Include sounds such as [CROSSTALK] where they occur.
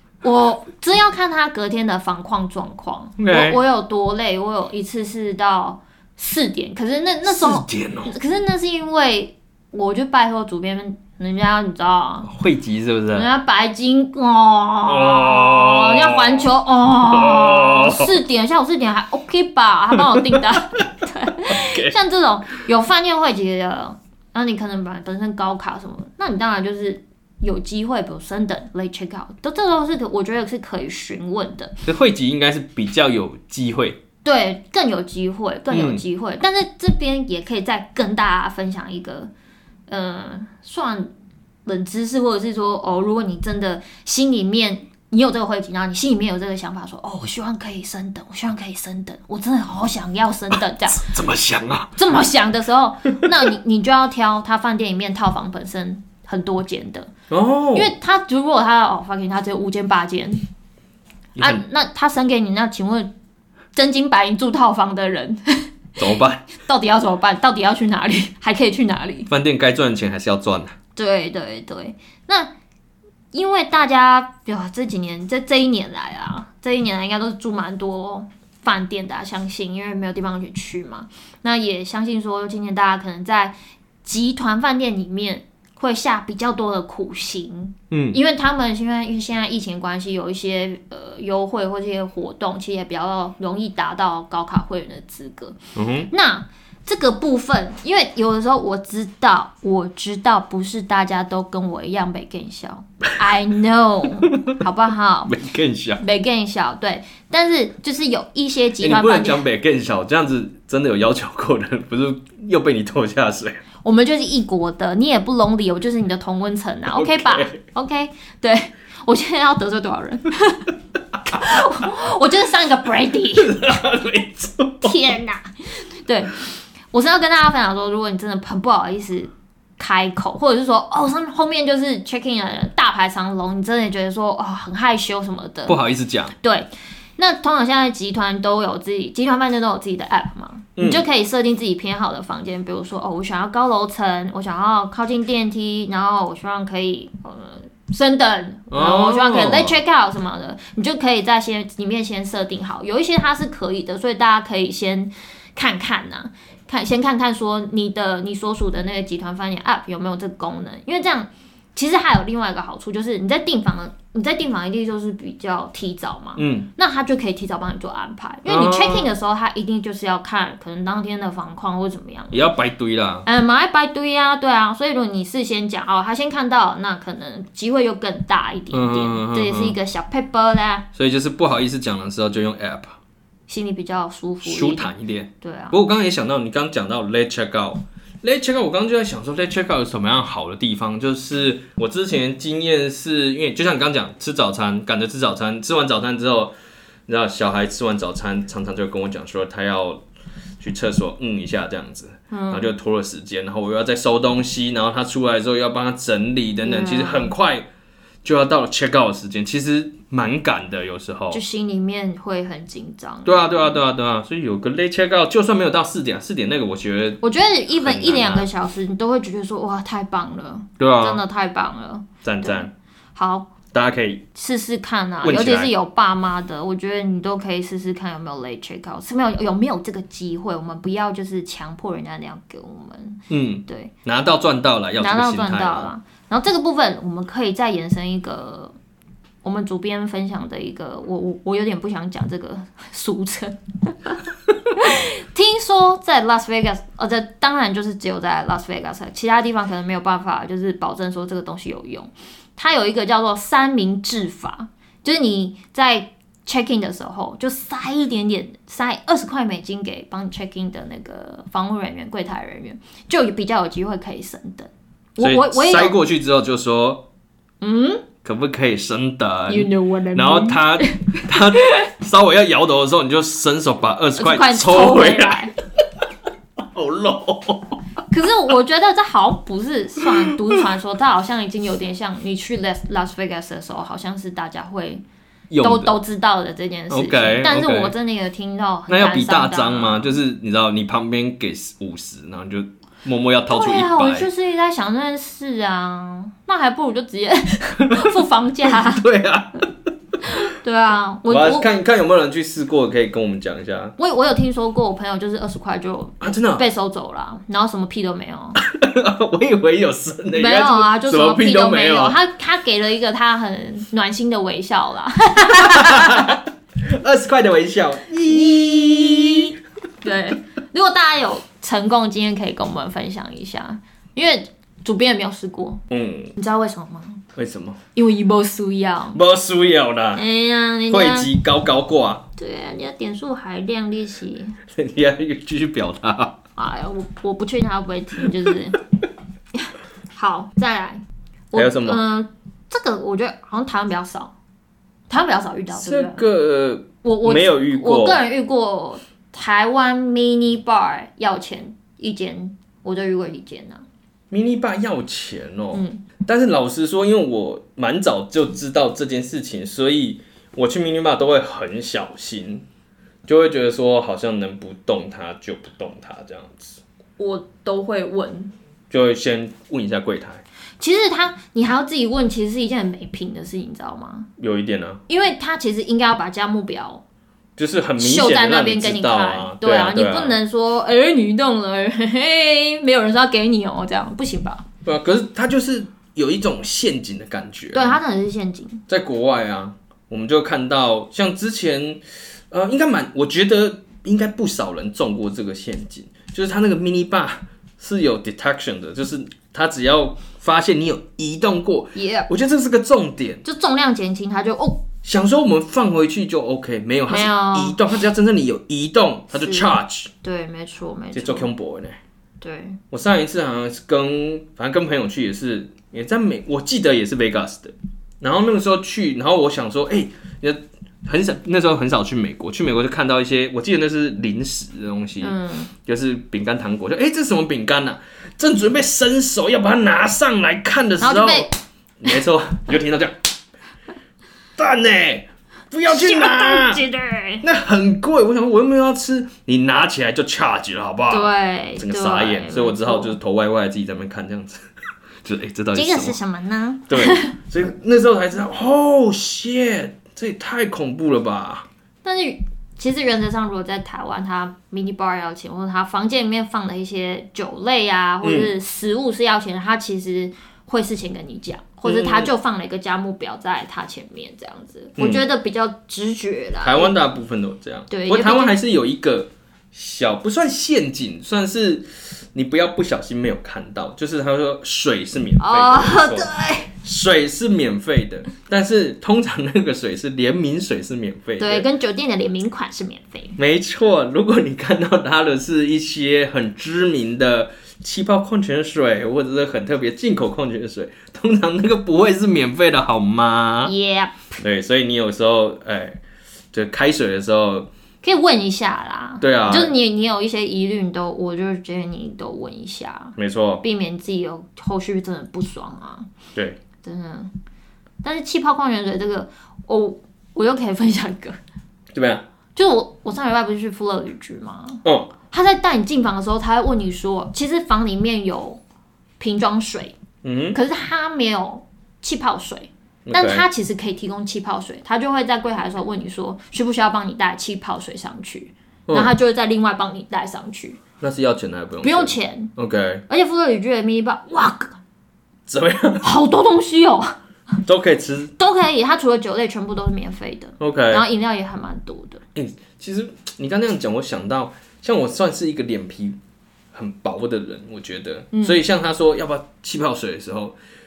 我真要看他隔天的房况状况。 OK 我我有多累？我有一次是到四点，可是那那时候，四点哦，可是那是因为我就拜托主编，人家你知道，啊汇集是不人是？家白金哦，哦人家环球哦，四点下午四点还 OK 吧？还帮我 [LAUGHS] 订单。对，像这种有饭店会籍的，那你可能本本身高卡什么的，那你当然就是有机会，比如升等 late check out，都这都是可我觉得是可以询问的，这汇集应该是比较有机会。对，更有机会，更有嗯机会。但是这边也可以再跟大家分享一个，呃，算冷知识，或者是说，哦，如果你真的心里面你有这个会景，然后你心里面有这个想法，说，哦，我希望可以升等，我希望可以升等，我真的好想要升等，这样 [LAUGHS] 怎么想啊？这么想的时候，那你你就要挑他饭店里面套房本身很多间的，哦因，为他如果他哦，fucking 他只有五间八间也啊很，那他升给你，那请问真金白银住套房的人。怎么办？到底要怎么办？到底要去哪里？ [LAUGHS] 还可以去哪里？饭店该赚的钱还是要赚的。对对对，那因为大家呀，这几年这这一年来啊，这一年来应该都是住蛮多饭店的、啊，相信因为没有地方可以去嘛。那也相信说，今年大家可能在集团饭店里面会下比较多的苦心，嗯，因为他们现在因为现在疫情关系，有一些呃优惠或这些活动，其实也比较容易达到高卡会员的资格。嗯 [LAUGHS] 哼，那这个部分，因为有的时候我知道，我知道不是大家都跟我一样被更小，I know，好不 [LAUGHS] 好？没更小。被更小，对，但是就是有一些集欸、你团不能饭店，讲北更小，这样子真的有要求过的，不是又被你拖下 [LAUGHS] 水。我们就是一国的，你也不拢理我，就是你的同温层啊 OK ，OK 吧？OK，对 [LAUGHS] 我现在要得罪多少人？ [LAUGHS] 我我就是上一个 Brady。没错，天哪！对，我是要跟大家分享说，如果你真的很不好意思开口，或者是说哦，上后面就是 check in 的人大排长龙，你真的觉得说哦很害羞什么的不，好意思讲。对。那通常现在集团都有自己，集团饭店都有自己的 app 嘛，嗯你就可以设定自己偏好的房间，比如说哦，我想要高楼层，我想要靠近电梯，然后我希望可以呃升等，然后我希望可以哦 late check out 什么的，你就可以在先里面先设定好，有一些它是可以的，所以大家可以先看看呐、看先看看说你的你所属的那个集团饭店 app 有没有这个功能，因为这样其实还有另外一个好处就是你在订房，你在订房一定就是比较提早嘛，嗯，那他就可以提早帮你做安排，因为你哦 check in 的时候，他一定就是要看可能当天的房况或怎么样。也要白堆啦。嗯，马来白堆啊，对啊，所以如果你事先讲哦，他先看到，那可能机会又更大一点点，嗯嗯嗯嗯这也是一个小 paper 啦，所以就是不好意思讲的时候，就用 app 心里比较舒服一舒点。坦一点。对啊，不过我刚刚也想到，你刚刚讲到 late check out， late check out，我刚刚就在想说 late check out 有什么样好的地方？就是我之前经验是因为，就像你刚刚讲，吃早餐赶着吃早餐，吃完早餐之后，你知道小孩吃完早餐常常就跟我讲说他要去厕所嗯一下这样子，然后就拖了时间，然后我又要再收东西，然后他出来之后又要帮他整理等等，嗯其实很快就要到了 check out 的时间，其实蛮赶的，有时候就。心里面会很紧张。对啊，对啊，对啊，对啊，所以有个 late check out，就算没有到四点，四点那个我觉得，我觉得一很难啊本一两个小时，你都会觉得说哇，太棒了，对真啊，的太棒了。赞赞，好，大家可以试试看啊，问起尤来其是有爸妈的，我觉得你都可以试试看有没有 late check out，是没有有没有这个机会，我们不要就是强迫人家那样给我们，嗯对。拿到赚到了，要这拿个到心赚态啊到啦。了。然后这个部分我们可以再延伸一个，我们主编分享的一个，我我我有点不想讲这个 [LAUGHS] 俗称。听说在 Las Vegas，呃，这当然就是只有在 Las Vegas，其他地方可能没有办法，就是保证说这个东西有用。它有一个叫做三明治法，就是你在 check in 的时候，就塞一点点，塞二十块美金给帮你 check in 的那个房务人员、柜台人员，就比较有机会可以升等。我所以我我也有塞过去之后就说，嗯，可不可以升等？ know what 然后 [LAUGHS] 他他稍微要摇头的时候，你就伸手把二十块快抽回回来，来。好漏。可是我觉得这好像不是算独传说，它好像已经有点像你去 Las Las Vegas 的时候，好像是大家会都用的都知道的这件事情。 OK，OK 但是我真的有听到很那要比大感伤张的啊？吗？就是你知道，你旁边给五十，然后你就默默要掏出一对啊，我百。就是一直在想这件事啊，那还不如就直接 [LAUGHS] 付房价啊、对啊，对啊，我我要我看看有没有人去试过，可以跟我们讲一下我我有听说过，我朋友就是二十块就啊！真的啊，被收走了啊，然后什么屁都没有。 [LAUGHS] 我以为有升的，没有啊，就什什么屁屁都没没有。。他他给了一个他很暖心的微笑啦。二十块的微笑，咦，对，如果大家有成功的经验，可以跟我们分享一下，因为主编也没有试过，嗯，你知道为什么吗？为什么？因为一波输要。没需要啦，哎呀，人会家籍高高挂， [LAUGHS] 对啊，人家点数还量力气。你要继续表达。哎呀，我我不确定他会不会听，就是 [LAUGHS] 好，再来。我还有什么嗯、这个我觉得好像台湾比较少，台湾比较少遇到，对这不对？个我我没有遇我过个，人遇过台湾 mini bar 要钱一间，我就遇过一间啊。迷你爸要钱哦、嗯但是老实说，因为我蛮早就知道这件事情，所以我去迷你爸都会很小心，就会觉得说好像能不动它就不动它这样子，我都会问，就会先问一下柜台，其实他你还要自己问，其实是一件很没品的事情，你知道吗？有一点呢、啊，因为他其实应该要把价目表就是很明秀显在的那让你边给知道看，啊，对啊，你对啊不能说哎、你动了，嘿嘿，没有人说要给你哦、这样不行吧？对啊，可是它就是有一种陷阱的感觉啊、对，它真的是陷阱。在国外啊，我们就看到像之前，呃，应该蛮，我觉得应该不少人中过这个陷阱，就是他那个 mini bar 是有 detection 的，就是他只要发现你有移动过，也、我觉得这是个重点。就重量减轻，他就哦，想说我们放回去就 OK，没有，它没是有移动，它只要真正你有移动，它就是 charge，对，没错，没这做错， combo 呢。对，我上一次好像是跟反正跟朋友去也是也在美，我记得也是 Vegas 的。然后那个时候去，然后我想说，哎、也很少那时候很少去美国，去美国就看到一些，我记得那是零食的东西，嗯，就是饼干糖果，就哎、这是什么饼干呐？正准备伸手要把它拿上来看的时然后就候，被没错，你就听到这样，蛋呢、不要去大拿，姐的。那很贵。我想说我又没有要吃，你拿起来就 charge 了，好不好？ [LAUGHS] 哎对，啊整个傻眼，所以我只好就是是头歪歪自己在那边看这样子， [LAUGHS] 就是哎、诶这到底这是个什是么？什么呢？对，所以那时候才知道，Oh shit，这也太恐怖了哎吧！但是其实原则上，如果在台湾，他 mini bar 要钱，或者他房间里面放的一些酒类啊，或者是食物是要钱，他其实会事先跟你讲，或者他就放了一个价目表在他前面这样子，嗯我觉得比较直觉啦。台湾大部分都这样，对不过也比台较湾还是有一个小不算陷阱，算是你不要不小心没有看到，就是他说水是免费的，哦没错水是免费的，但是通常那个水是联名水是免费的。对，跟酒店的联名款是免费。没错，如果你看到它的是一些很知名的气泡矿泉水，或者是很特别进口矿泉水，通常那个不会是免费的，好吗？耶、对，所以你有时候，哎、就开水的时候，可以问一下啦。对啊就是你你有一些疑虑，你都我就是觉得你都问一下，没错，避免自己有后续真的不爽啊，对，真的。但是气泡矿泉水这个，我我又可以分享一个，怎么样？就是我我上礼拜不是去富乐旅居吗？哦，他在带你进房的时候，他会问你说，其实房里面有瓶装水，嗯可是他没有气泡水，哼，但 OK 他其实可以提供气泡水，他就会在柜台的时候问你说，需不需要帮你带气泡水上去，哦然后他就会再另外帮你带上去，那是要钱的还是不用？不用钱。 ，OK，而且富乐旅居的 mini bar，哇，怎么样好多东西哦，都可以吃都可以。它除了酒类，全部都是免费的， ，OK。然后饮料也还蛮多的。其实你刚那样讲，我想到，像我算是一个脸皮很薄的人，我觉得，嗯所以像他说要不要气泡水的时候，